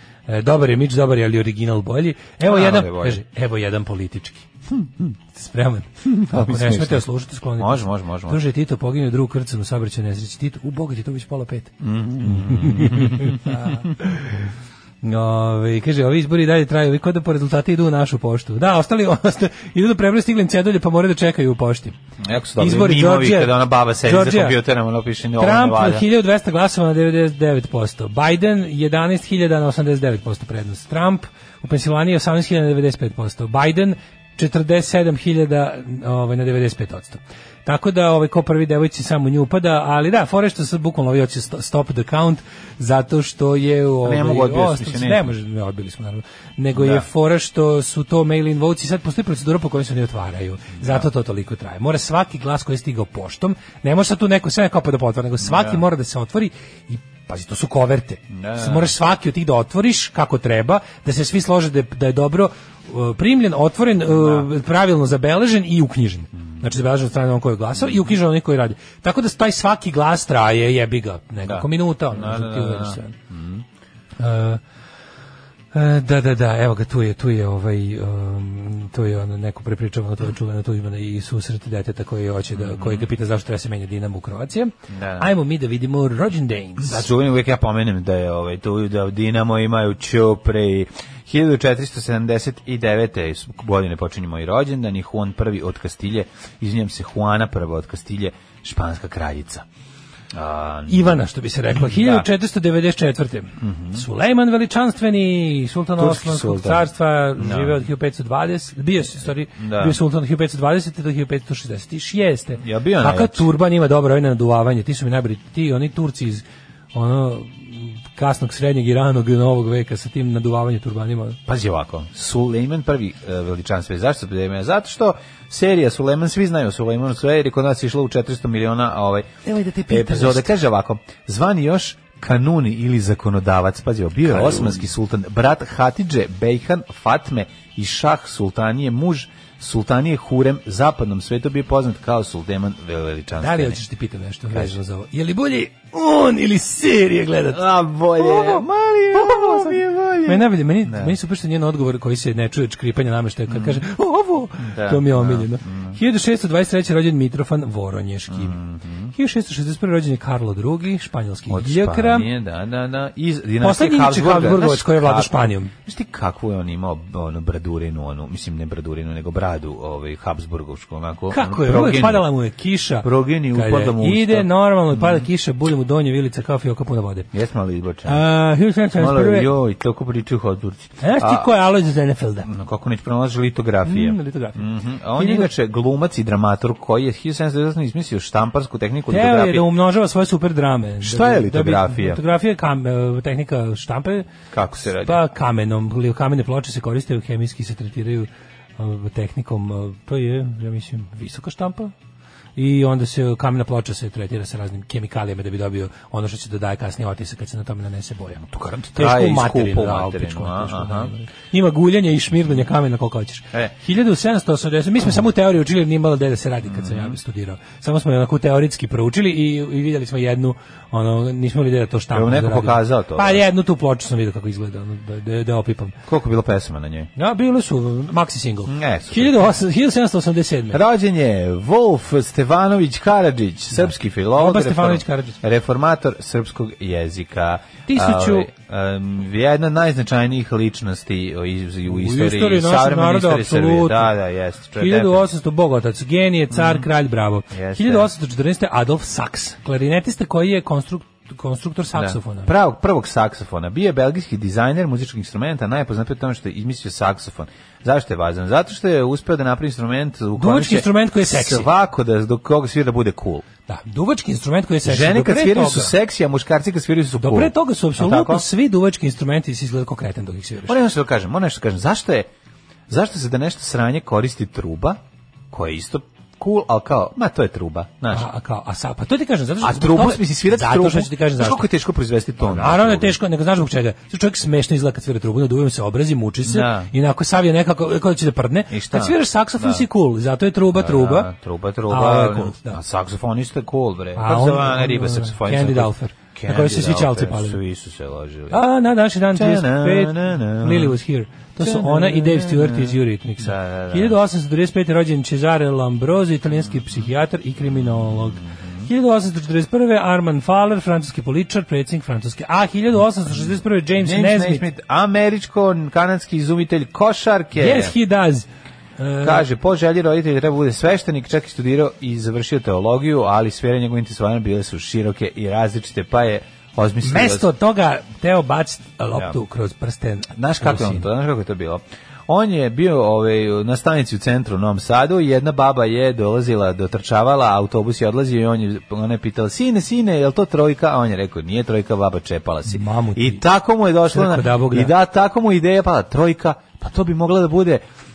E, dobar je Mitch, dobar je, ali original bolji. Evo A, jedan, ali bolji. kaže, evo jedan politički. Ste Spreman. Ako ne smiješno. smete slušati, sklonite. Može, može, može, može. Druže, Tito poginuo drugu krcu u saobraćaju nesreći. Tito, u Boga ti to već pola pet. Mm. Da. Ove, kaže, ovi izbori i dalje traju, ovi kod da po rezultate idu u našu poštu. Da, ostali, ostali idu da prebroj stiglen cedulje, pa moraju da čekaju u pošti. Jako su dobri Izbori mimovi Đorđija- kada ona baba sedi za Đorđija. kompjuterom, ona piše, "Ne, ovo ne Trump valja." 1200 glasova na 99%. Biden 11.000 na 89% prednost. Trump u Pensilvaniji 18.000 na 95%. Biden 47.000 ovaj, na 95%. Tako da ovaj ko prvi devojci samo nju upada, ali da, fore što se bukvalno ovaj hoće sto- stop the count zato što je ovaj, mogu odbiti, o, mislim, sto- Pa ne. ne može, ne odbili smo naravno. Nego Da. je fora što su to mail in votes i sad postoji procedura po kojoj se ne otvaraju. Da. Zato to toliko traje. Mora svaki glas koji je stigao poštom, ne može sad tu neko sve kao pa da potvara, nego svaki mora da se otvori i Pazi, to su koverte. da. Moraš svaki od tih da otvoriš kako treba, da se svi slože da je, da je dobro uh, primljen, otvoren, Da. uh, pravilno zabeležen i uknjižen. Znači zabeležen od strane on koji je glasao i uknjižen onih koji radi. Tako da taj svaki glas traje, jebi ga, nekoliko Da. minuta. ono, Da, znači, da, ti da, uveriš da. se. E, e, da, da, da, evo ga, tu je, tu je ovaj, um, tu je ono, neko prepričava na to je čuveno, tu ima i susret deteta koji hoće da, koji ga pita zašto treba se menja Dinamo u Kroacije. Da, da. Ajmo mi da vidimo rođendan. Znači, čuveni uvijek ja pomenem da je ovaj, tu da Dinamo imaju Ćopre i 1479. godine počinje moj rođendan i Juan prvi od Kastilje, izvinjam se, Juana prva od Kastilje, španska kraljica. A, Ivana, što bi se Da. reklo, 1494. Sulejman veličanstveni, sultan Mhm. Turski Osmanskog sultan. carstva, Da. živeo od 1520, bio je, sorry, Da. bio je sultan od 1520. do 1566. Ja bio A kad najjači. turban ima dobro ovaj naduvavanje, ti su mi najbolji, ti oni Turci iz ono kasnog, srednjeg i ranog novog veka sa tim naduvavanjem turbanima. Pazi ovako, Sulejman prvi e, veličanstven. Zašto Sulejman? Zato što serija Sulejman, svi znaju o Sulejmanu sve, jer je kod nas išla u 400 miliona a ovaj, Nemoj da te pitam epizoda. nešto. Kaže ovako, zvani još kanuni ili zakonodavac, pazi, ovo, bio je osmanski sultan, brat Hatidže, Bejhan, Fatme i Šah sultanije, muž sultanije Hurem, zapadnom svetu bio poznat kao Sulejman veličanstven. Da li hoćeš ti pitam nešto vezano za ovo? Je li bolje on ili serije gledati? A bolje, da- Ovo, mali, ovo mi je bolje. Meni najbolje, meni, meni super što je njen odgovor koji se ne čuje škripanje nameštaja Mm. kad kaže ovo, Da, to mi je omiljeno. 1623. rođen Mitrofan Voronješki. 1661. rođen je Karlo II, španjolski Mm-hmm. od iljekra. Španije, da, da, da. Iz dinastije Poslednji inače Habsburgovac Znaš koji je vladao kako- Španijom. Znaš ti kakvu je on imao ono bradurinu, onu, mislim ne bradurinu, nego bradu ovaj, Habsburgovsku, onako. Kako ono, je, uvek progeni. padala mu je kiša. Progeni Kada upada mu u usta. Mm-hmm. Ide normalno, pada kiša, bulje mu donje vilica, kao fioka puna vode. Jesmo li izbočani? A, Malo 1771. joj, toliko pričaju Habsburgci. Znaš ti ko je Alojz Zenefelda? No, kako neće pronalaži litografije. Mm, litografije. Mhm. A on je inače glumac i dramatur koji je 1798 izmislio štamparsku tehniku Teo je litografije. da umnožava svoje super drame. da Šta je litografija? litografija je kam, e, tehnika štampe. Kako se radi? Pa kamenom. li- Kamene ploče se koriste, hemijski se tretiraju e, tehnikom. e, To je, ja mislim, visoka štampa. I onda se kamena ploča se tretira sa raznim kemikalijama da bi dobio ono što će da daje kasnije otisak kad se na tome nanese boja. To garant Teško traje u i materinu, skupo u da, u materinu, pičku, a, teško, aha. da, da. Ima guljanje i šmirganje kamena koliko hoćeš. E. 1780, mi smo samo u teoriji učili, jer nije imalo gde da se radi kad sam Mhm. ja studirao. Samo smo je onako teoretski proučili i, i vidjeli smo jednu, ono, nismo li da to šta. Jel vam neko pokazao to? Pa jednu tu ploču sam vidio kako izgleda, ono, da, da, da opipam. Koliko je bilo pesama na njoj? Ja, bile su maxi single. Ne, su. 1800 1787. Dakle. Rođen je Wolf Stefanović Karadžić, srpski filolog, Oba Stefanović Da. Karadžić. reformator srpskog jezika. Tisuću- A, um, jedna od najznačajnijih ličnosti u, iz- u istoriji, istoriji našeg savremene naroda, istorije Srbije. apsolutno. Da, da, jeste. čovjek 1800 bogotac, genije, car, kralj, bravo. Mhm. Jeste. 1814 Adolf Sachs, klarinetista koji je konstrukt konstruktor saksofona. Da. Pravog, prvog saksofona. Bio je belgijski dizajner muzičkih instrumenta, najpoznatiji po tome što je izmislio saksofon. Zašto je važan? Zato što je uspeo da napravi instrument u kojem Duvački će instrument koji je seksi. Svako da do koga svira bude cool. Da, duvački instrument koji je seksi. Žene Do kad pre sviraju su toga- seksi, a muškarci kad sviraju su cool. Do pre toga su Je li tako? apsolutno svi duvački instrumenti se izgleda kao kreten dok ih sviraš. Moram nešto da kažem, moram nešto da kažem. Zašto je zašto se da nešto sranje koristi truba koja je isto cool, al kao, ma to je truba, znaš. A, a kao, a sa, pa to ti kažem, zato što... A zbog trubu, toga- mislim, svirati zato trubu. što ću ti kažem znaš zašto. koliko da je teško proizvesti ton. Naravno da je teško, nego znaš zbog čega. Sve čovjek smešno izgleda kad svira trubu, onda dujem se obrazi, muči se Da. i onako sav je nekako kao da će da prdne. I šta? Kad sviraš saksofon Da. si cool, zato je truba truba. Da, truba, truba. A ovo je cool, da. A saksofon isto je cool, bre. A Kako on- se zove ona riba on- saksofonica? Candy Dulfer. Na kojoj se svi Candy ćalci Dulfer, palili. Svi su se ložili. A na današnji dan Ta, na, na, na. 35 Lily was here. To su ona i Dave Stewart iz Eurythmics. Da, da, Mhm. da. 1835. rođen Cesare Lambroso, italijanski psihijatar i kriminolog. Mhm. 1841. Arman Faller, francuski političar, predsjednik Francuske. A 1861. James, James Nesmith, američko-kanadski izumitelj košarke. Yes, he does. E, Kaže, po želji roditelja treba bude sveštenik, čak i studirao i završio teologiju, ali sfere njegove interesovanja bile su široke i različite, pa je osmislio... Mesto toga teo baciti loptu kroz prsten. Znaš kako je on to, znaš kako je to bilo? On je bio ovaj, na stanici u centru u Novom Sadu i jedna baba je dolazila, dotrčavala, autobus je odlazio i on je, ona je pitala, sine, sine, je li to trojka? A on je rekao, nije trojka, baba čepala si. Mamu ti. I tako mu je došlo, na, Crkva da Bog da. i da, tako mu je ideja pala, trojka, pa to bi mogla da bude